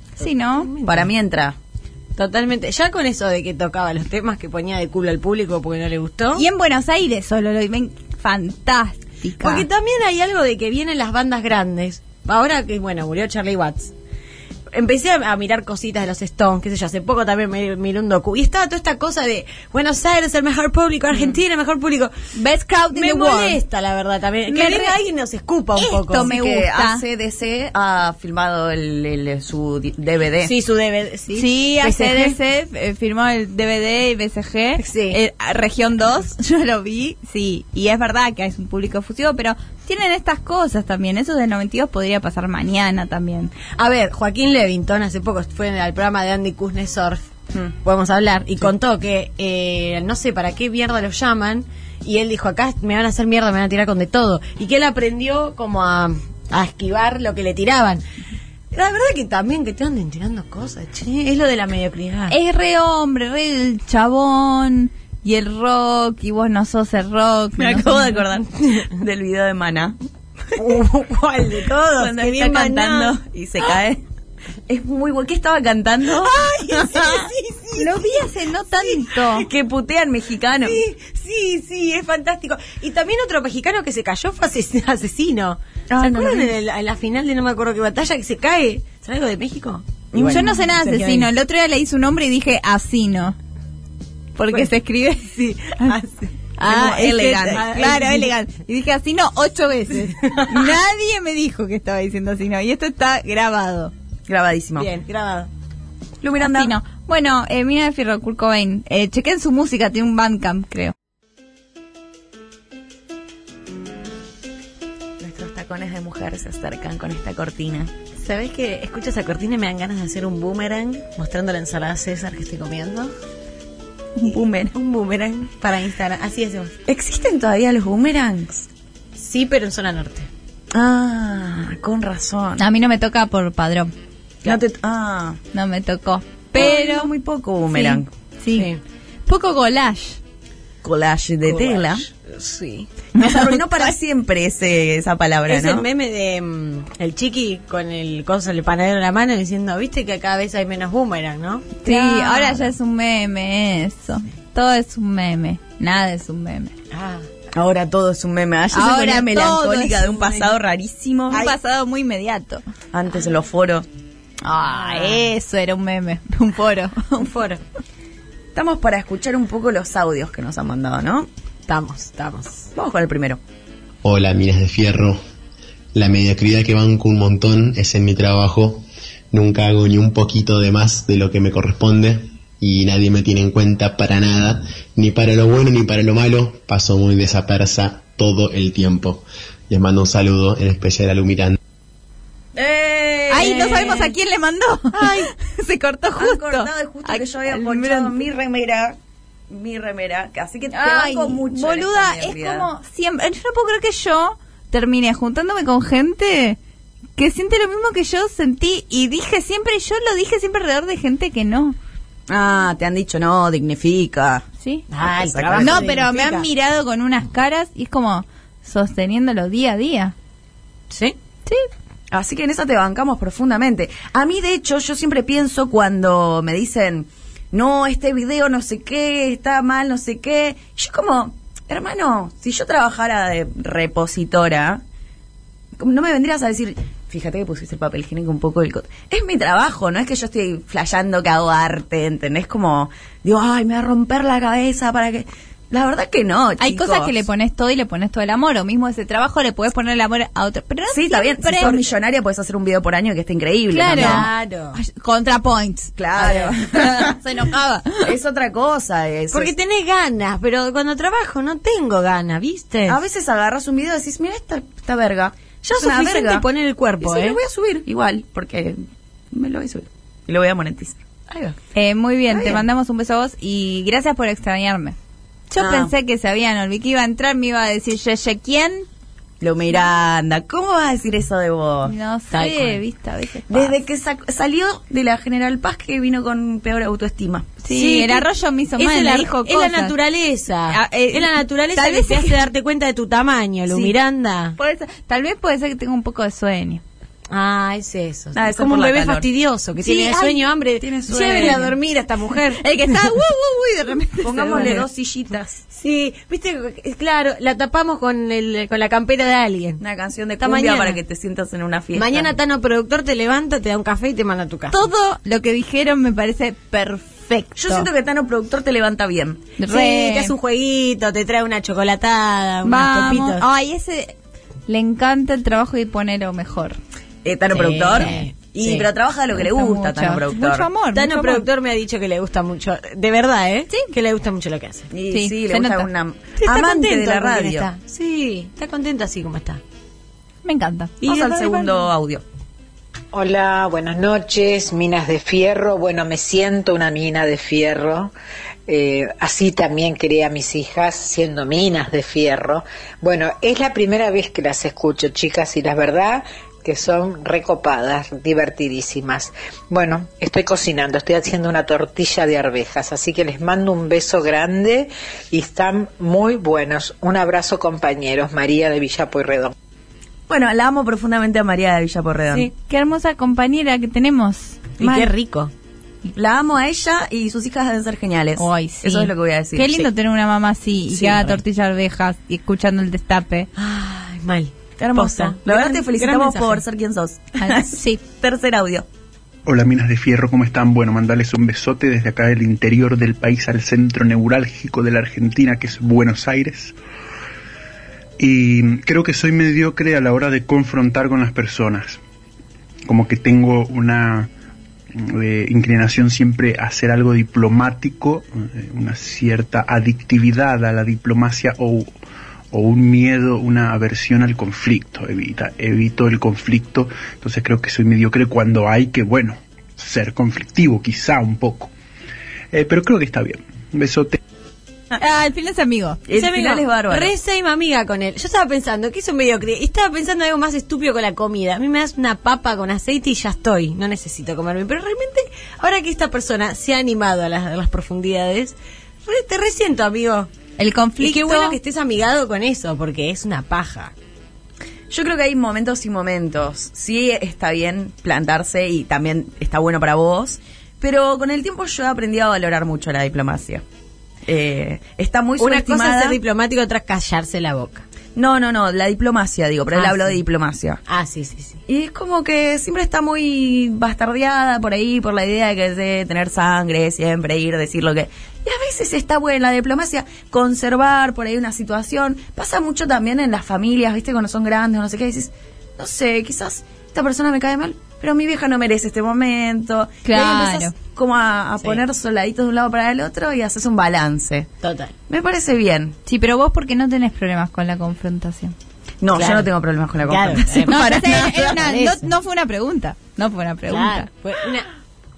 Sí, ¿no? Para mí entra. Totalmente. Ya con eso de que tocaba los temas que ponía de culo al público porque no le gustó. Y en Buenos Aires solo lo ven fantástica. Porque también hay algo de que vienen las bandas grandes. Ahora que, bueno, murió Charlie Watts. Empecé a, a mirar cositas de los Stones, qué sé yo, hace poco también me miré un docu. Y estaba toda esta cosa de Buenos Aires, el mejor público, Argentina, el mejor público. Best crowd in Me the world. molesta, la verdad, también. Me Que re- venga alguien y nos escupa un Esto poco. me que gusta. ACDC ha filmado el, el- su di- DVD. Sí, su DVD. Sí, Sí, Pues BCG. ACDC eh, firmó el DVD y BCG. Sí. Eh, a- región 2, yo lo vi, sí. Y es verdad que es un público fusivo, pero tienen estas cosas también. Eso del 92 podría pasar mañana también. A ver, Joaquín Levington hace poco fue al programa de Andy Kuznetsov, Mm. podemos hablar, y contó que eh, no sé para qué mierda lo llaman, y él dijo, acá me van a hacer mierda, me van a tirar con de todo, y que él aprendió como a, a esquivar lo que le tiraban. La verdad que también que te anden tirando cosas, che, Eh, es lo de la mediocridad. Ah. Es re hombre, re el chabón y el rock, y vos no sos el rock. Me no acabo sos- de acordar. Del video de Maná. Uh, ¿Cuál de todos? Cuando Qué está bien maná. cantando Y se cae. Es muy bueno. ¿Qué estaba cantando? Ay, sí, sí, sí. Lo vi hace no tanto. que putean mexicano. Sí, sí, sí, es fantástico. Y también otro mexicano que se cayó fue ases- asesino. Ah, ¿Se no acuerdan lo vi. de la, la final de no me acuerdo qué batalla que se cae? ¿Sabes algo de México? yo no sé nada de asesino. El otro día leí su nombre y dije asino. Porque Bueno. se escribe Pues, así. Ah, Como elegante. ah, claro, eh, elegante. Y dije asino ocho veces. Nadie me dijo que estaba diciendo asino. Y esto está grabado. Grabadísimo. Bien, grabado. Lu Miranda. Asino. Bueno, eh, Mina de Fierro, Kurt Cobain. Eh, chequen su música, tiene un bandcamp, creo. Nuestros tacones de mujer se acercan con esta cortina. ¿Sabes que escucho esa cortina y me dan ganas de hacer un boomerang mostrando la ensalada César que estoy comiendo? Un boomerang. Un boomerang para Instagram, así hacemos. ¿Existen todavía los boomerangs? Sí, pero en zona norte. Ah, con razón. A mí no me toca por padrón. No te- ah, No me tocó. pero Pero. muy poco boomerang. Sí. sí. Poco collage. Collage de tela. Sí. Nos arruinó para siempre ese, esa palabra, es ¿no? el meme de mm, el chiqui con el coso, el panadero en la mano diciendo, viste que cada vez hay menos boomerang, ¿no? Sí, Claro. ahora ya es un meme eso. Todo es un meme. Nada es un meme. Ah. Ahora todo es un meme. Ayer se Ahora ponía todo melancólica es de un un pasado rarísimo. Un pasado muy inmediato. Antes en los foros. Ah, eso era un meme. Un foro. Un foro. Estamos para escuchar un poco los audios que nos han mandado, ¿no? Estamos, estamos. Vamos con el primero. Hola, minas de fierro. La mediocridad que banco un montón es en mi trabajo. Nunca hago ni un poquito de más de lo que me corresponde y nadie me tiene en cuenta para nada, ni para lo bueno ni para lo malo. Paso muy desapersa todo el tiempo. Les mando un saludo, en especial a Lumirán. Eh, Ay, no sabemos a quién le mandó. Ay, se cortó Han justo. cortado y justo que yo había Al ponchado mirante. mi remera. Mi remera. que- Así que te Ay, banco mucho. en boluda, esta es mediocridad. como siempre. Yo no puedo creer que yo terminé juntándome con gente que siente lo mismo que yo sentí y dije siempre, y yo lo dije siempre alrededor de gente que no. Ah, te han dicho, no, dignifica. ¿Sí? Ah, el Exacto. trabajo No, de pero me Benfica. han mirado con unas caras y es como sosteniéndolo día a día. ¿Sí? Sí. Así que en esa te bancamos profundamente. A mí, de hecho, yo siempre pienso cuando me dicen, no, este video no sé qué, está mal, no sé qué. Yo como, hermano, si yo trabajara de repositora, como no me vendrías a decir, fíjate que pusiste el papel higiénico un poco del... co-". Es mi trabajo, no es que yo estoy flayando que hago arte, ¿entendés? Como, digo, ay, me va a romper la cabeza para que... La verdad que no, Hay chicos. cosas que le pones todo y le pones todo el amor. O mismo ese trabajo le puedes poner el amor a otro. Pero no Sí, está bien. Si siempre- sos millonaria, puedes hacer un video por año que esté increíble. Claro. ¿no? Claro. Ay, Contra points. Claro. Se enojaba. Es otra cosa eso. Porque tenés ganas, pero cuando trabajo no tengo ganas, ¿viste? a veces agarras un video y decís, mira esta, esta verga. Ya es una suficiente verga. poner el cuerpo, Y sí, ¿eh? lo voy a subir igual, porque me lo voy a subir. Y lo voy a monetizar. Ahí va. Eh, muy Está bien, te bien. mandamos un beso a vos y gracias por extrañarme. Yo Ah. pensé que sabían, Olvi, que iba a entrar, me iba a decir, ¿ye, ye quién? Lo Miranda, ¿cómo vas a decir eso de vos? No Tal sé, cual. viste, a veces. Desde que sac- salió de la General Paz que vino con peor autoestima. Sí, el arroyo me hizo es mal, el le ar- dijo es cosas. la naturaleza. Ah, eh, es la naturaleza tal que vez te es hace que- datu cuenta de tu tamaño, Lu Sí. Miranda. Por eso- tal vez puede ser que tenga un poco de sueño. Ah, es eso. Ah, es eso como por un la bebé calor. fastidioso que Sí, tiene ay, sueño, hambre. tiene sueño. Llévenla a dormir a esta mujer. El que está, uh, uh, uh, y de repente se Pongámosle duerme. dos sillitas. Sí, viste, eh, claro, la tapamos con el con la campera de alguien. Una canción de Hasta cumbia mañana. para que te sientas en una fiesta. Mañana Tano productor te levanta, te da un café y te manda a tu casa. Todo lo que dijeron me parece perfecto. Yo siento que Tano Productor te levanta bien. Sí, Re. te hace un jueguito, te trae una chocolatada, unos Vamos. copitos. Ay, ese le encanta el trabajo y ponerlo mejor. Eh, Tano Sí, Productor. Y, sí. Pero trabaja de lo que le gusta, mucho. Tano Productor. Mucho amor. Tano mucho amor. productor me ha dicho que le gusta mucho, de verdad, ¿eh? Sí. Que le gusta mucho lo que hace. Y sí, Sí, se le gusta nota. una Está amante de contento la con quien radio. está. Sí, está contento así como está. Me encanta. Y Vamos al segundo audio. Hola, buenas noches, minas de fierro. Bueno, me siento una mina de fierro. Eh, así también crié a mis hijas siendo minas de fierro. Bueno, es la primera vez que las escucho, chicas, y la verdad que son recopadas, divertidísimas. Bueno, estoy cocinando, estoy haciendo una tortilla de arvejas, así que les mando un beso grande y están muy buenos. Un abrazo, compañeros. María de Villa Pueyrredón. Bueno, la amo profundamente a María de Villa Porredón. Sí, qué hermosa compañera que tenemos. Y Mal. qué rico. La amo a ella y sus hijas deben ser geniales. Ay, sí. Eso es lo que voy a decir. Qué lindo tener una mamá así y Sí, que haga re. tortilla de arvejas y escuchando el destape. Ay, mal. Qué hermosa. Posta. La verdad Gran- te gran felicitamos mensaje. por ser quien sos. Ah, sí. Tercer audio. Hola minas de fierro, ¿cómo están? Bueno, mandarles un besote desde acá del interior del país al centro neurálgico de la Argentina, que es Buenos Aires. Y creo que soy mediocre a la hora de confrontar con las personas. Como que tengo una eh, inclinación siempre a hacer algo diplomático, eh, una cierta adictividad a la diplomacia o, o un miedo, una aversión al conflicto. Evita, evito el conflicto, entonces creo que soy mediocre cuando hay que, bueno, ser conflictivo, quizá un poco. Eh, pero creo que está bien. Un besote. Ah, al fin es amigo. El Ese amigo, final es bárbaro. Re same amiga con él. Yo estaba pensando que es un mediocre. y Estaba pensando algo más estúpido con la comida. A mí me das una papa con aceite y ya estoy. No necesito comerme. Pero realmente, ahora que esta persona se ha animado a las, a las profundidades, re- te resiento, amigo. El conflicto. Y qué bueno que estés amigado con eso, porque es una paja. Yo creo que hay momentos y momentos. Sí, está bien plantarse y también está bueno para vos. Pero con el tiempo yo he aprendido a valorar mucho la diplomacia. Eh, está muy Una cosa es subestimada. ser diplomático, otra es callarse la boca. no, no, no, la diplomacia, digo, pero él Ah, habló sí. de diplomacia. Ah, sí, sí, sí. Y es como que siempre está muy bastardeada por ahí, por la idea de que de tener sangre, siempre ir, decir lo que... Y a veces está bueno en la diplomacia conservar por ahí una situación. Pasa mucho también en las familias, ¿viste? Cuando son grandes o no sé qué, dices, no sé, quizás esta persona me cae mal, pero mi vieja no merece este momento. Y ahí Claro. empezás como a, a Sí. poner soldaditos de un lado para el otro y haces un balance. Total. Me parece bien. Sí, pero vos porque no tenés problemas con la confrontación. No, yo Claro. no tengo problemas con la Claro. confianza. Eh, No, para ya sé, nada. eh, na- Por no, eso. no fue una pregunta. No fue una pregunta. Claro. Fue una-